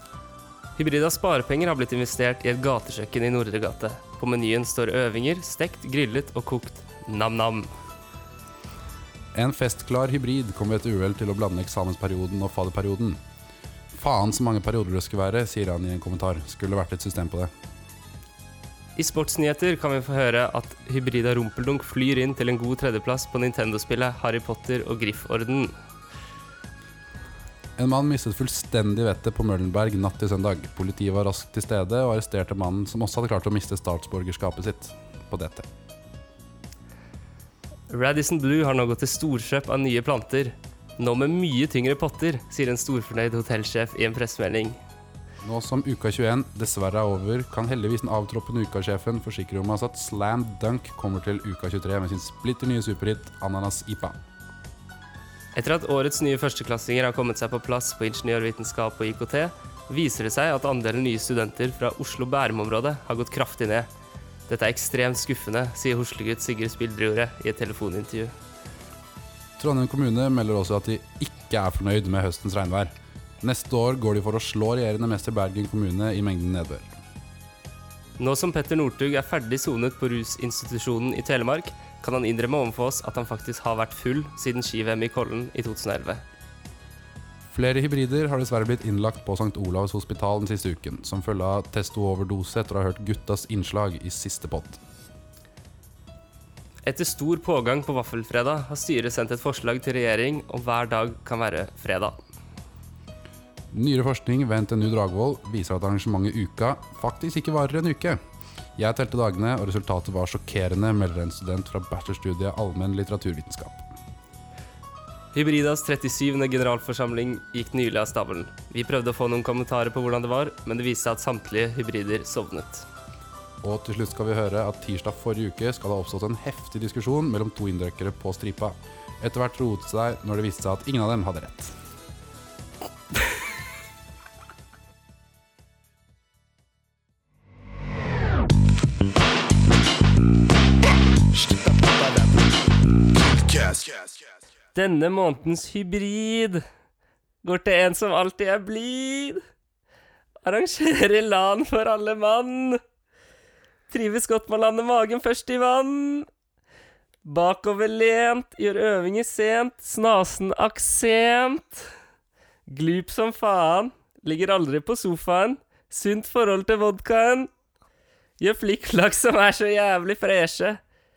Hybridas sparepenger har blitt investert i et gatekjøkken i Nordre gate. På menyen står øvinger, stekt, grillet og kokt. Nam-nam. En festklar hybrid kom ved et uhell til å blande eksamensperioden og fadderperioden. Faen så mange perioder det skulle være, sier han i en kommentar. Skulle vært et system på det. I sportsnyheter kan vi få høre at hybrida Rumpeldunk flyr inn til en god tredjeplass på Nintendo-spillet Harry Potter og Grifforden. En mann mistet fullstendig vettet på Møllenberg natt til søndag. Politiet var raskt til stede og arresterte mannen som også hadde klart å miste statsborgerskapet sitt på dette. Radisson Blue har nå gått til storkjøp av nye planter. Nå med mye tyngre potter, sier en storfornøyd hotellsjef i en pressemelding. Nå som uka 21 dessverre er over, kan heldigvis den avtroppende ukasjefen forsikre om oss at Slam Dunk kommer til uka 23 med sin splitter nye superhit Ananas Ipa. Etter at årets nye førsteklassinger har kommet seg på plass på ingeniørvitenskap og IKT, viser det seg at andelen nye studenter fra Oslo-Bærum-området har gått kraftig ned. Dette er ekstremt skuffende, sier hoslegutt Sigurd Spildrejordet i et telefonintervju. Trondheim kommune melder også at de ikke er fornøyd med høstens regnvær. Neste år går de for å slå regjerende mester Bergen kommune i mengden nedbør. Nå som Petter Northug er ferdig sonet på rusinstitusjonen i Telemark, kan han innrømme overfor oss at han faktisk har vært full siden ski-VM i Kollen i 2011. Flere hybrider har dessverre blitt innlagt på St. Olavs hospital den siste uken, som følge av testo-overdose etter å ha hørt guttas innslag i siste pott. Etter stor pågang på vaffelfredag har styret sendt et forslag til regjering om hver dag kan være fredag. Nyere forskning ved NTNU Dragvoll viser at arrangementet Uka faktisk ikke varer en uke. Jeg telte dagene, og resultatet var sjokkerende, melder en student fra bachelorstudiet allmenn litteraturvitenskap. Hybridas 37. generalforsamling gikk nylig av stabelen. Vi prøvde å få noen kommentarer på hvordan det var, men det viste seg at samtlige hybrider sovnet. Og til slutt skal vi høre at tirsdag forrige uke skal det ha oppstått en heftig diskusjon mellom to inndrøkkere på stripa. Etter hvert roet det seg når det viste seg at ingen av dem hadde rett. Denne månedens hybrid går til en som alltid er blid. Arrangerer LAN for alle mann. Trives godt med å lande magen først i vann. Bakoverlent, gjør øvinger sent, snasen aksent. Glup som faen, ligger aldri på sofaen. Sunt forhold til vodkaen. Gjør flikkflakk som er så jævlig freshe.